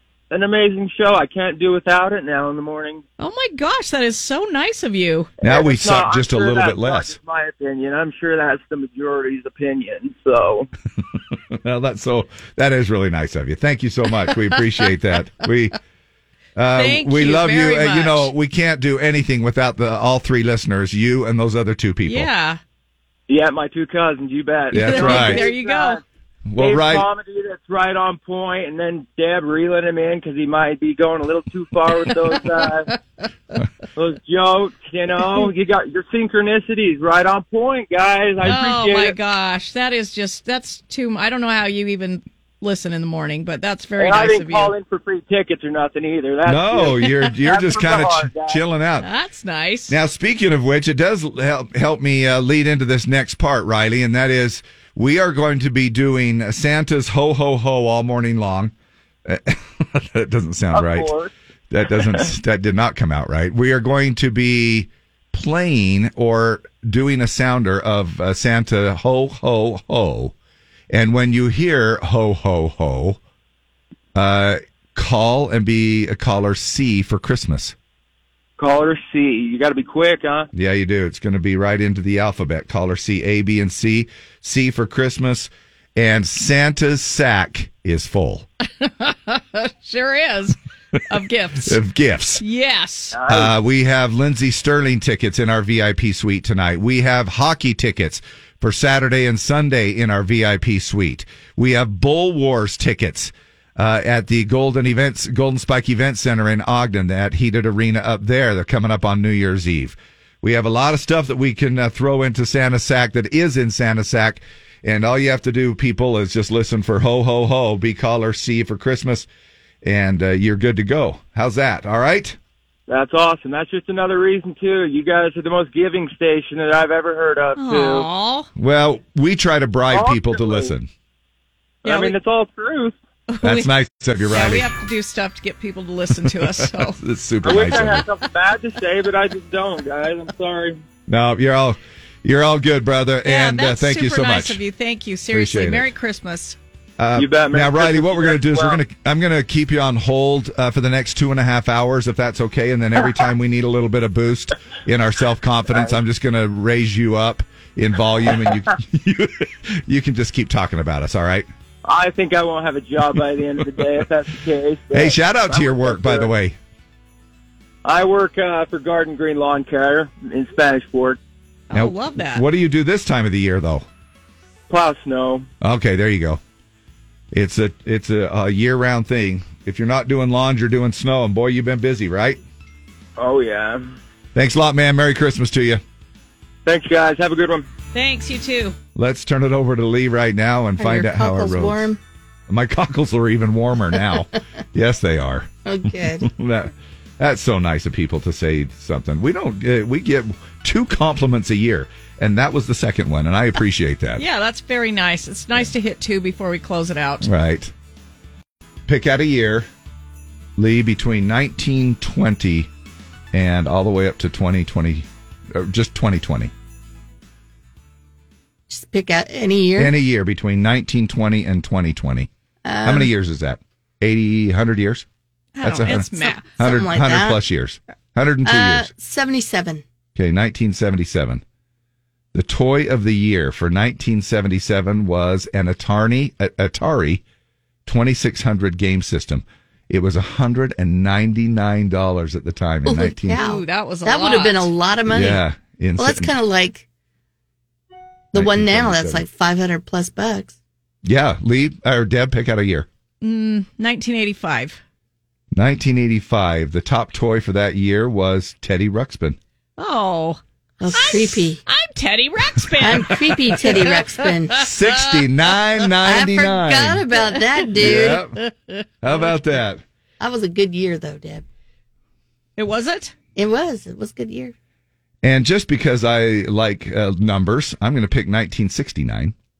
an amazing show. I can't do without it now in the morning. Oh my gosh, that is so nice of you. Now we It's not- suck I'm just a sure little that's bit not less. just my opinion. I'm sure that's the majority's opinion. So well, that's so that is really nice of you. Thank you so much. We appreciate that. We uh, Thank we you love you. very And, you know, we can't do anything without the all three listeners, you and those other two people. Yeah. Yeah, my two cousins. You bet. That's right. There you go. Well, Dave's right. comedy that's right on point, and then Deb reeling him in because he might be going a little too far with those uh, those jokes. You know, you got your synchronicities right on point, guys. I Oh appreciate my it. gosh, that is just that's too. I don't know how you even listen in the morning, but that's very and nice I of didn't you. call in for free tickets or nothing either. That's No, it. you're you're That's just from the kind heart, of guys. ch- chilling out. That's nice. Now, speaking of which, it does help help me uh, lead into this next part, Riley, and that is we are going to be doing Santa's ho ho ho all morning long. Uh, that doesn't sound Of right. course. That doesn't that did not come out right. We are going to be playing or doing a sounder of uh, Santa ho ho ho, and when you hear ho ho ho, uh, call and be a caller C for Christmas. Caller C, you got to be quick, huh? Yeah, you do. It's going to be right into the alphabet. Caller C, A, B, and C. C for Christmas. And Santa's sack is full sure is of gifts. of gifts. Yes. Uh, we have Lindsey Sterling tickets in our VIP suite tonight. We have hockey tickets for Saturday and Sunday in our VIP suite. We have Bull Wars tickets uh, at the Golden Events Golden Spike Event Center in Ogden, that heated arena up there. They're coming up on New Year's Eve. We have a lot of stuff that we can uh, throw into Santa Sack that is in Santa Sack. And all you have to do, people, is just listen for ho, ho, ho, be caller C for Christmas, and uh, you're good to go. How's that? All right? That's awesome. That's just another reason too. You guys are the most giving station that I've ever heard of too. Well, we try to bribe people to listen. I mean, it's all truth. That's nice of you, Yeah, Riley. we have to do stuff to get people to listen to us. So That's super I wish nice I of you. had something bad to say, but I just don't, guys. I'm sorry. No, you're all you're all good, brother. yeah, and uh, that's thank super you so nice much. of you. Thank you. Seriously, Appreciate it. Merry Christmas. Uh, You bet, man. Now, Riley, what we're going to do is Well- we're going to I'm going to keep you on hold uh, for the next two and a half hours, if that's okay. And then every time we need a little bit of boost in our self confidence, I'm just going to raise you up in volume, and you, you you can just keep talking about us. All right. I think I won't have a job by the end of the day if that's the case. Hey, but shout out to your work, by the way. I work uh, for Garden Green Lawn Care in Spanish Fork. Oh, I love that. What do you do this time of the year, though? Plow snow. Okay, there you go. It's a it's a, a year round thing. If you're not doing lawns, you're doing snow, and boy, you've been busy, right? Oh yeah. Thanks a lot, man. Merry Christmas to you. Thanks, guys. Have a good one. Thanks. You too. Let's turn it over to Lee right now and Are find your out how our cockles roads. warm? My cockles are even warmer now. yes, they are. Oh, good. that, that's so nice of people to say something. We don't uh, we get two compliments a year, and that was the second one, and I appreciate that. Yeah, that's very nice. It's nice to hit two before we close it out. Right. Pick out a year, Lee, between 1920 and all the way up to 2020, or just 2020. Just pick out any year. Any year between 1920 and 2020. How Um, many years is that? 80, 100 years? a I don't know. It's math. 100, Something like 100 that. plus years. 102 uh, years. 77. Okay, 1977. The toy of the year for 1977 was an Atari, a- Atari 2600 game system. It was $199 at the time in 19. Wow. Ooh, that was a that would have been a lot. lot of money. Yeah, in well, that's certain- kind of like the one now. That's 1977. like five hundred plus bucks. Yeah, Lee or Deb, pick out a year. Mm, 1985. 1985. The top toy for that year was Teddy Ruxpin. Oh. That's creepy. I'm Teddy Rexpin. I'm creepy Teddy Rexpin. Sixty nine I ninety nine. forgot about that, dude. How about that? That was a good year, though, Deb. It was it. It was. It was a good year. And just because I like uh, numbers, I'm going to pick 1969.